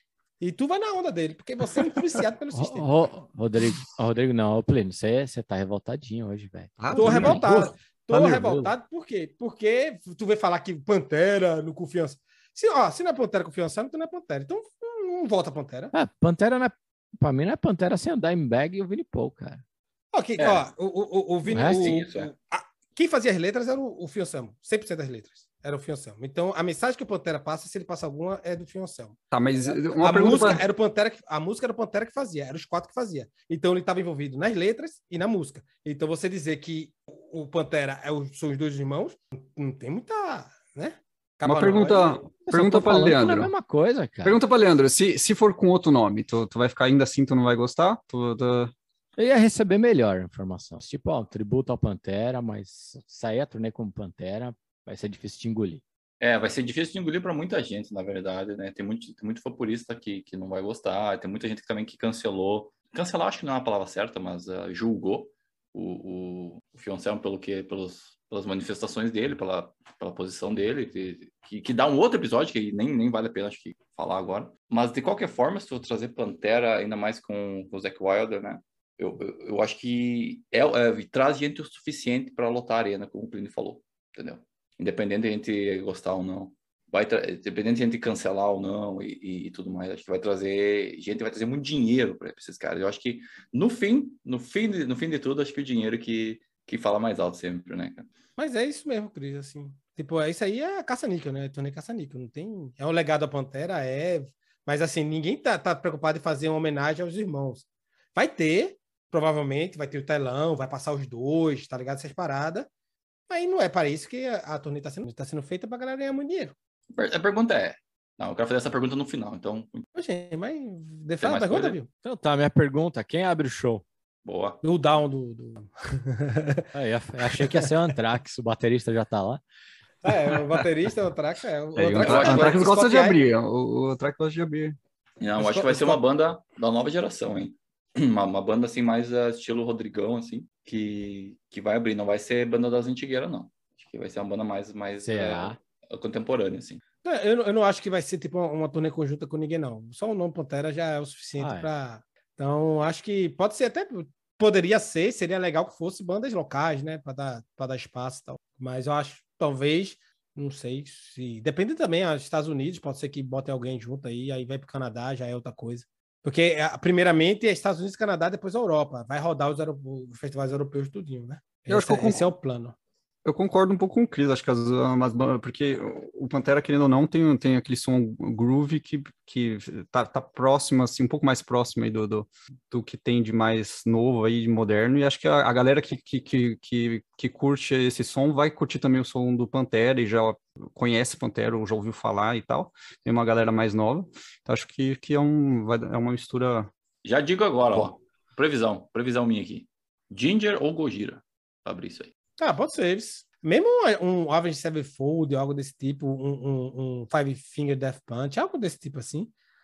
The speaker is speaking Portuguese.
E tu vai na onda dele, porque você é influenciado pelo sistema. Ro- Ro- Rodrigo, Ô, Rodrigo, não, ô, Plínio, você você tá revoltadinho hoje, velho. Ah, Tô revoltado. Tô Tá revoltado por quê? Porque tu vê falar que Pantera no confiança. Se, ó, se não é Pantera confiança, então não é Pantera. Então não volta Pantera. É, Pantera não é, pra mim não é Pantera sem o Dimebag e o Vinnie Paul, cara. Ok, É. ó, o, o, o, o Vini. O resto o- é é. a- quem fazia as letras era o, o Fiancelmo, 100% das letras. Era o Fiancelmo. Então, a mensagem que o Pantera passa, se ele passa alguma, é do Fiancelmo. Tá, mas uma a pergunta. música pra- era o Pantera que, a música era o Pantera que fazia, era os quatro que fazia. Então ele estava envolvido nas letras e na música. Então você dizer que o Pantera é o, são os dois irmãos, não tem muita, né? Uma Cabalói. pergunta, pergunta para não é a Leandro. mesma coisa, cara. Pergunta para Leandro, se, se for com outro nome, tu, tu vai ficar ainda assim, tu não vai gostar? Tu, tu- Eu ia receber melhor informação. Tipo, ó, tributo ao Pantera, mas sair a turnê como Pantera vai ser difícil de engolir. É, vai ser difícil de engolir para muita gente, na verdade, né? Tem muito, tem muito fopurista que, que não vai gostar, tem muita gente também que cancelou. Cancelar acho que não é a palavra certa, mas ah, julgou o, o, o Fioncelmo pelo que, pelos, pelas manifestações dele, pela, pela posição dele, que, que, que dá um outro episódio que nem, nem vale a pena acho que falar agora. Mas de qualquer forma, se tu trazer Pantera, ainda mais com, com o Zack Wilder, né? Eu, eu, eu acho que é, é, traz gente o suficiente para lotar a arena, como o Plínio falou, entendeu? Independente de a gente gostar ou não. Vai independente de a gente cancelar ou não e, e- tudo mais, acho que vai trazer gente vai trazer muito dinheiro para esses caras. Eu acho que no fim, no fim de, no fim de tudo, acho que o dinheiro que que fala mais alto sempre, né, cara? Mas é isso mesmo, Cris, assim. Tipo, é isso aí é caça-níquel, né? Turnê caça-níquel. Não tem... É um legado à Pantera, é... Mas, assim, ninguém tá, tá preocupado em fazer uma homenagem aos irmãos. Vai ter, provavelmente vai ter o telão, vai passar os dois, tá ligado? Essas paradas. Aí não é para isso que a, a turnê tá sendo, tá sendo feita pra galera ganhar muito dinheiro. A pergunta é. Não, eu quero fazer essa pergunta no final, então. Mas de fato a pergunta, coisa? viu? Então tá, minha pergunta: quem abre o show? Boa. O down do. do... Aí, achei que ia ser o Anthrax, o baterista já tá lá. é, o baterista, o Trax é. O É, o Trax- Anthrax- agora Anthrax o gosta de abrir. O, o Anthrax gosta de abrir. Não, acho que vai ser uma banda da nova geração, hein? Uma, uma banda assim, mais ah, estilo Rodrigão, assim, que, que vai abrir. Não vai ser banda das antigueiras, não. Acho que vai ser uma banda mais, mais Será? ah, contemporânea, assim. Não, Eu, não- eu não acho que vai ser tipo uma, uma turnê conjunta com ninguém, não. Só o nome Pantera já é o suficiente Ah, é. para. Então, acho que pode ser até. Poderia ser, seria legal que fosse bandas locais, né? Para dar, pra dar espaço e tal. Mas eu acho, talvez, não sei se. Depende também, os Estados Unidos, pode ser que botem alguém junto aí, aí vai para o Canadá, já é outra coisa. Porque, ah, primeiramente, é Estados Unidos, Canadá, depois a Europa. Vai rodar os, os festivais europeus tudinho, né? Eu acho esse, que eu é- esse é o plano. Eu concordo um pouco com o Chris, acho que as, bandas- porque o Pantera, querendo ou não, tem, tem aquele som groove que, que tá, tá próximo, assim, um pouco mais próximo aí do, do, do que tem de mais novo aí, de moderno, e acho que a, a galera que, que, que, que, que curte esse som vai curtir também o som do Pantera e já conhece Pantera ou já ouviu falar e tal, tem uma galera mais nova, então acho que, que é, um, vai- é uma mistura... Já digo agora, ó. Previsão, previsão minha aqui. Ginger ou Gojira? Abrir isso aí. Ah, pode ser. isso. Mesmo um, Avenged Sevenfold, algo desse tipo, um, um, um Five Finger Death Punch, algo desse tipo assim,